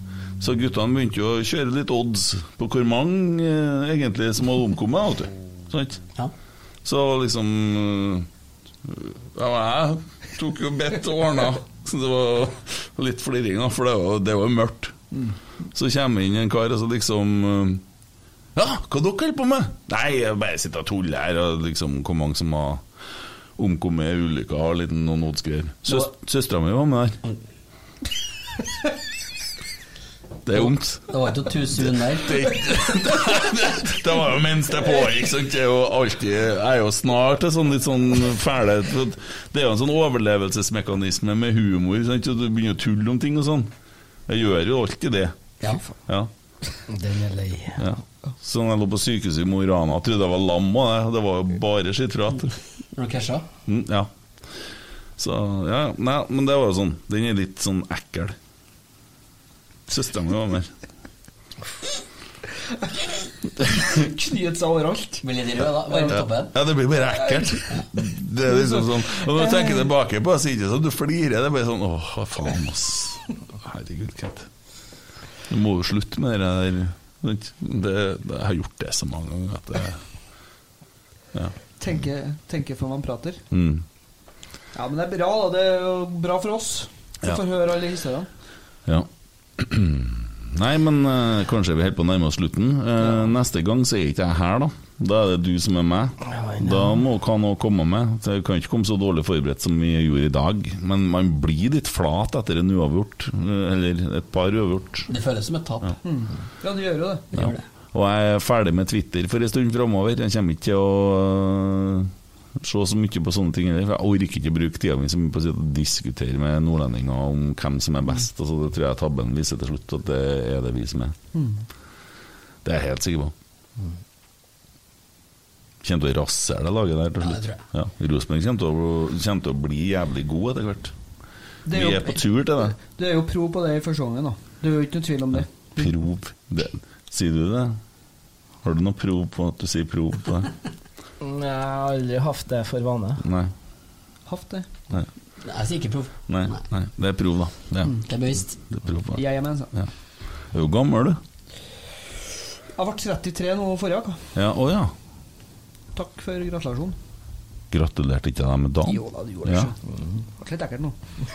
Så guttene begynte jo å kjøre litt odds på hvor mange eh, egentlig som hadde omkommet. Vet du. Sant? Så liksom eh, ja, men Jeg tok jo bedt og ordna. Så det var litt fliring, da, for det var, det var jo mørkt. Så kommer inn en kar og så liksom eh, Ja, hva dere holder på med? Nei, jeg bare sitter og tuller her, og liksom hvor mange som har omkommet i ulykka, har litt noen oddsgreier. Søs, Søstera mi var med der. Det er vondt. Det var ikke noe tusen der. Det var jo mens det pågikk. Sant? Jeg er jo alltid Jeg er jo snart en sånn litt sånn fæle Det er jo en sånn overlevelsesmekanisme med humor. Sant? Du begynner å tulle om ting og sånn. Jeg gjør jo alltid det. Ja. ja. Den er lei. Ja. Så når jeg lå på sykehuset i Mo i Rana, trodde jeg var lam og det. Det var jo bare skittprat. Når du casha? Mm, ja. Så ja, nei, men det var jo sånn. Den er litt sånn ekkel. Søsteren min var med. Knyet seg overalt. Vil jeg rød, da? Varme Ja. toppen? Ja, det blir bare ekkelt. Det er liksom sånn Og når du tenker tilbake på det, så er det ikke sånn at du flirer. Det er bare sånn Åh, hva faen, ass. Herregud, Kent. Du må jo slutte med det der. sant? Det, det, jeg har gjort det så mange ganger at det Ja. Tenke, tenke før man prater. Mm. Ja, men det er bra, da. Det er jo bra for oss. Vi Ja. får høre alle historiene. ja. Nei, men eh, kanskje vi holder på å nærme oss slutten. Eh, Neste gang så er ikke jeg her, da. Da er det du som er meg. Da må kan noe komme med. Så jeg kan ikke komme så dårlig forberedt som vi gjorde i dag. Men man blir litt flat etter en uavgjort, eh, eller et par uavgjort. Det føles som et tap. Ja. Mm. Ja, du gjør jo det. Ja. Og jeg er ferdig med Twitter for en stund framover. Jeg kommer ikke til å øh, se så mye på sånne ting heller. For jeg orker ikke å bruke tida mi så mye på å sitte og diskutere med nordlendinger om hvem som er Mm. best. Altså, det tror jeg tabben viser til slutt, at det er det vi som er. Mm. Det er jeg helt sikker på. Kommer til å rasere det laget der til slutt. Ja, Rosenborg kommer til å- kommer til å bli jævlig god etter hvert. Det er Vi jo- er på tur til det. Du er jo pro på det i første gangen, da. Det er jo ikke noe tvil om det. Prov det. Sier du det? Har du noe prov på at du sier prov på det? Nei, Mm, Jeg har aldri hatt det for vane. Nei. Haft det. Nei. Jeg sier ikke proff. Nei. Nei. Det er prov, da. Det er, Det er bevisst. det er prov, da. Jeg er med, altså. Ja. Du er jo gammel, du. Jeg ble 33 nå forrige uke. Ja, Å ja. Takk for gratulasjonen. Gratulerte ikke jeg deg med dagen? Jo da, du gjorde det ja. ikke. Det ble litt ekkelt nå.